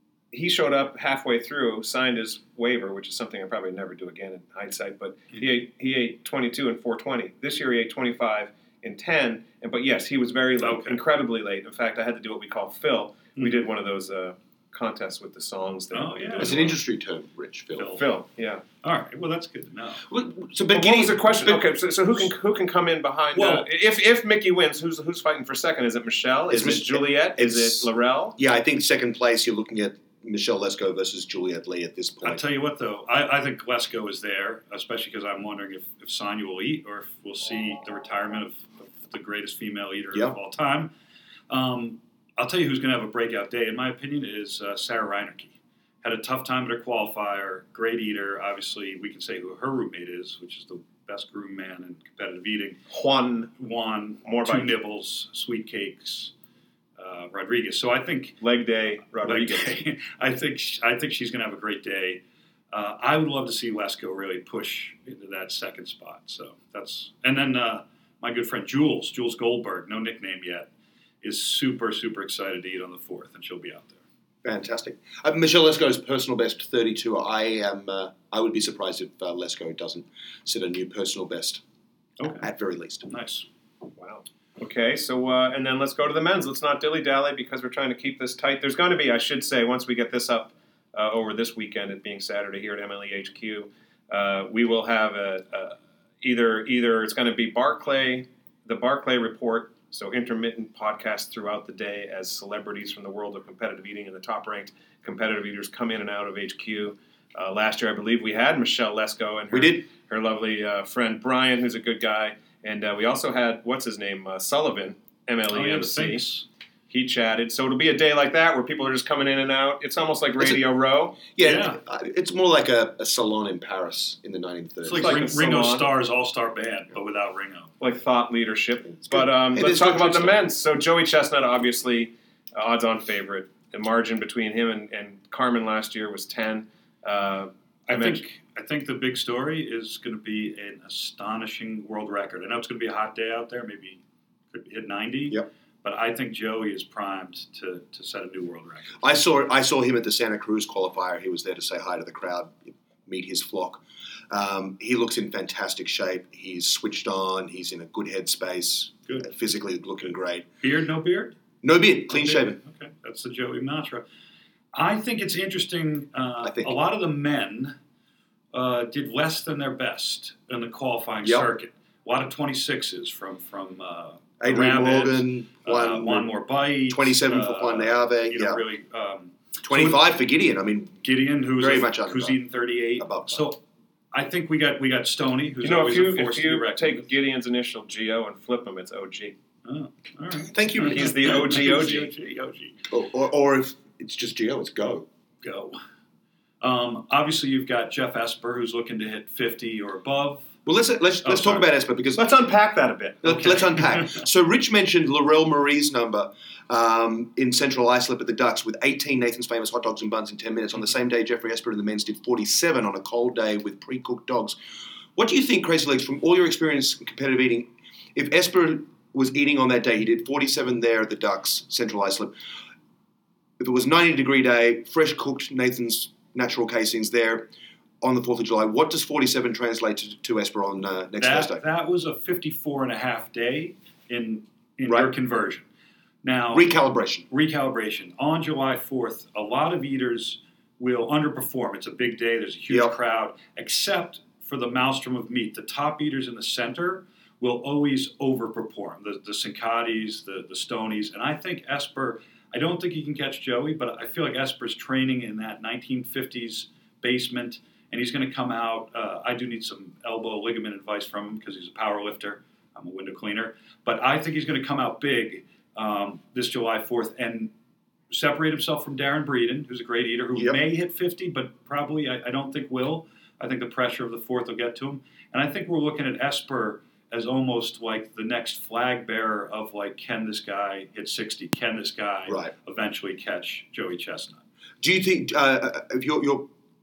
he showed up halfway through, signed his waiver, which is something I probably never do again in hindsight. But he ate he ate 22 and 420. This year he ate 25 and 10. And but yes, he was very late, Okay. incredibly late. In fact, I had to do what we call fill. We Mhm. did one of those uh, contests with the songs. That Oh, yeah. It's an industry term, Rich Phil. Phil. Fill, yeah. All right. Well, that's good to know. Well, So, But but what was the question? but- okay, so, so who can who can come in behind? Well- uh, if if Miki wins, who's who's fighting for second? Is it Michelle? It's Is it Juliet? Is it Laurel? Yeah, I think second place you're looking at Michelle Lesko versus Juliet Lee at this point. I'll tell you what, though, I, I think Lesko is there, especially because I'm wondering if, if Sonya will eat or if we'll see the retirement of, of the greatest female eater Yeah. of all time. Um, I'll tell you who's going to have a breakout day, in my opinion, is uh, Sarah Reinerke. Had a tough time at her qualifier, great eater. Obviously, we can say who her roommate is, which is the best groom man in competitive eating. Juan Juan, More two nibbles, sweet cakes, uh, Rodriguez. So I think Leg Day Rodriguez. like, I think sh- I think she's going to have a great day. Uh, I would love to see Lesko really push into that second spot. So that's and then uh, my good friend Jules, Jules Goldberg, no nickname yet, is super super excited to eat on the fourth, and she'll be out there. Fantastic. Uh, Michelle Lesko's personal best 32. I am. Uh, I would be surprised if uh, Lesko doesn't set a new personal best Okay, at very least. nice. Wow. Okay, so uh, and then let's go to the men's. Let's not dilly dally because we're trying to keep this tight. There's going to be, I should say, once we get this up uh, over this weekend, it being Saturday here at MLE HQ, uh, we will have a, a either either it's going to be Barclay, the Barclay report, so intermittent podcasts throughout the day as celebrities from the world of competitive eating and the top ranked competitive eaters come in and out of HQ. Uh, last year, I believe we had Michelle Lesko and her We did. her lovely uh, friend Brian, who's a good guy, and uh, we also had what's his name uh, Sullivan, MLE Yeah, the MC. Finks. He chatted, so it'll be a day like that where people are just coming in and out. It's almost like It's a- Radio Row. Yeah, Yeah. it's more like a, a salon in Paris in the 1930s. It's like, like Ring, Ringo salon. Starr's All Star Band, but without Ringo. like thought leadership. But um, It let's talk about the men. So Joey Chestnut, obviously, uh, odds-on favorite. The margin between him and, and Carmen last year was ten. Uh, I I think I think the big story is going to be an astonishing world record. I know it's going to be a hot day out there, maybe could hit 90. Yep. But I think Joey is primed to, to set a new world record. I saw I saw him at the Santa Cruz qualifier. He was there to say hi to the crowd, meet his flock. Um, he looks in fantastic shape. He's switched on. He's in a good headspace. Good. Physically looking great. Beard, no beard? No beard, clean Okay. shaven. Okay, that's the Joey mantra. I think it's interesting. Uh, I think- a lot of the men uh, did less than their best in the qualifying Yep. circuit. A lot of 26s from from uh, Adrian Rabbit, Morgan, uh, one, one more bite. 27 for Juan de Ave, You know, yeah. really. Um, 25 for Gideon. I mean, Gideon, who's Very a, much under who's par. eating 38. Above. So I think we got we got Stoney, who's You know, if always you a force if to be you reckoned take with. Gideon's initial GO and flip him, it's OG. Oh, all right. thank you. He's the OG He's the OG. or, or, or if it's just Gio, it's go. Go. Um, obviously, you've got Jeff Esper, who's looking to hit 50 or above. Well, let's let's Oh, let's talk about Esper because Let's unpack that a bit. Let- Okay. Let's unpack. so Rich mentioned Laurel Marie's number um, in Central Islip at the Ducks with 18 Nathan's Famous hot dogs and buns in 10 minutes. On the same day, Jeffrey Esper and the men's did 47 on a cold day with pre-cooked dogs. What do you think, Crazy Legs, from all your experience in competitive eating, if Esper was eating on that day, he did 47 there at the Ducks, Central Islip. If it was 90 degree day, fresh cooked Nathan's natural casings there on the 4th of July, what does 47 translate to, to Esper on uh, next Thursday? That, that was a 54 and a half day in, in Right. your conversion. Now, Recalibration. recalibration. On July 4th, a lot of eaters will underperform. It's a big day, there's a huge Yep. crowd, except for the maelstrom of meat. The top eaters in the center will always overperform the, the Cincottis, the, the Stonies, and I think Esper, I don't think he can catch Joey, but I feel like Esper's training in that 1950s basement, and he's going to come out. Uh, I do need some elbow ligament advice from him because he's a power lifter. I'm a window cleaner, but I think he's going to come out big um, this July 4th and separate himself from Darron Breeden, who's a great eater who Yep. may hit 50, but probably I, I don't think will. I think the pressure of the fourth will get to him. And I think we're looking at Esper as almost like the next flag bearer of like, can this guy hit 60? Can this guy Right. eventually catch Joey Chestnut? Do you think uh, if you're, you're